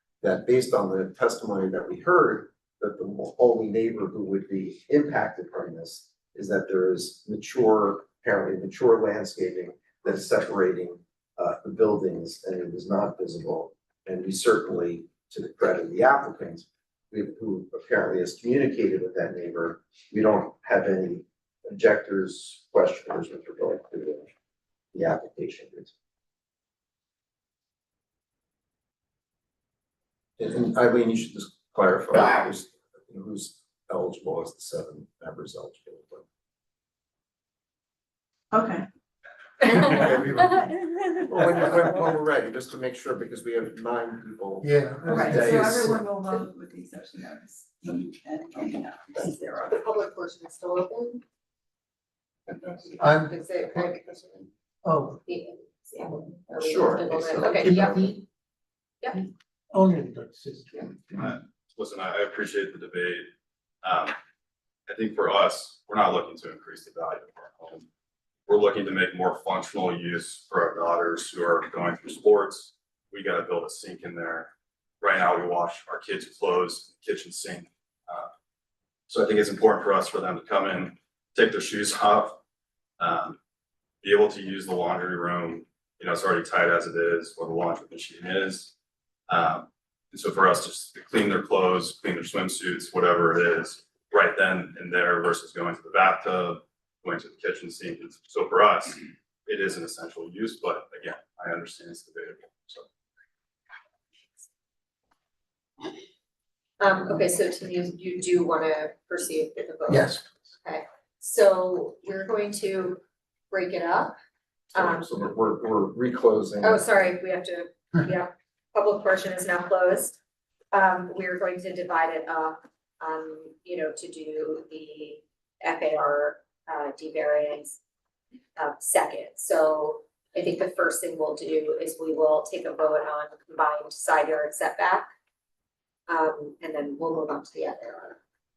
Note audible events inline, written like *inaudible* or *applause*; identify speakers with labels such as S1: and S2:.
S1: that based on the testimony that we heard, that the only neighbor who would be impacted from this is that there is mature, apparently mature landscaping that is separating uh the buildings and it is not visible. And we certainly, to the credit of the applicant, we- who apparently has communicated with that neighbor, we don't have any objectors, questioners with regard to the- the application. And- And Eileen, you should just clarify who's, who's eligible as the seven members eligible. but-
S2: Okay.
S1: *laughs* Well, when, when, when we're ready, just to make sure, because we have nine people.
S3: Yeah.
S2: All right, so
S1: That is-
S2: everyone will vote with the exception of Steve and Anna, since they're on.
S4: The public portion is still open.
S3: I'm,
S4: Is it, like,
S3: oh,
S4: the- yeah, are we
S1: Sure.
S4: still open?
S1: so
S4: Okay,
S1: keep
S4: yeah.
S1: going.
S3: only in good system.
S5: listen, I I appreciate the debate. Um, I think for us, we're not looking to increase the value of our home. We're looking to make more functional use for our daughters who are going through sports. We gotta build a sink in there. Right now, we wash our kids' clothes, in the kitchen sink. Uh, So I think it's important for us for them to come in, take their shoes *laughs* off, um, be able to use the laundry room. You know, it's already tight as it is, or the laundry machine is. Um, and so for us, just to clean their clothes, clean their swimsuits, whatever it is, right then and there versus going to the bathtub, going to the kitchen sink. And So for us, it is an essential use, but again, I understand it's debatable, so.
S4: Um, okay, so Tim, you, you do wanna proceed with the vote?
S3: Yes,
S4: So we're going to break it up. Um,
S1: So- So we're, we're- we're reclosing.
S4: Oh, sorry, we have to, yeah, public portion is now closed. Um, we're going to divide it up, um, you know, to do the FAR, uh, D variance. Uh, second, so I think the first thing we'll do is we will take a vote on combined side yard setback. Um, and then we'll move on to the other.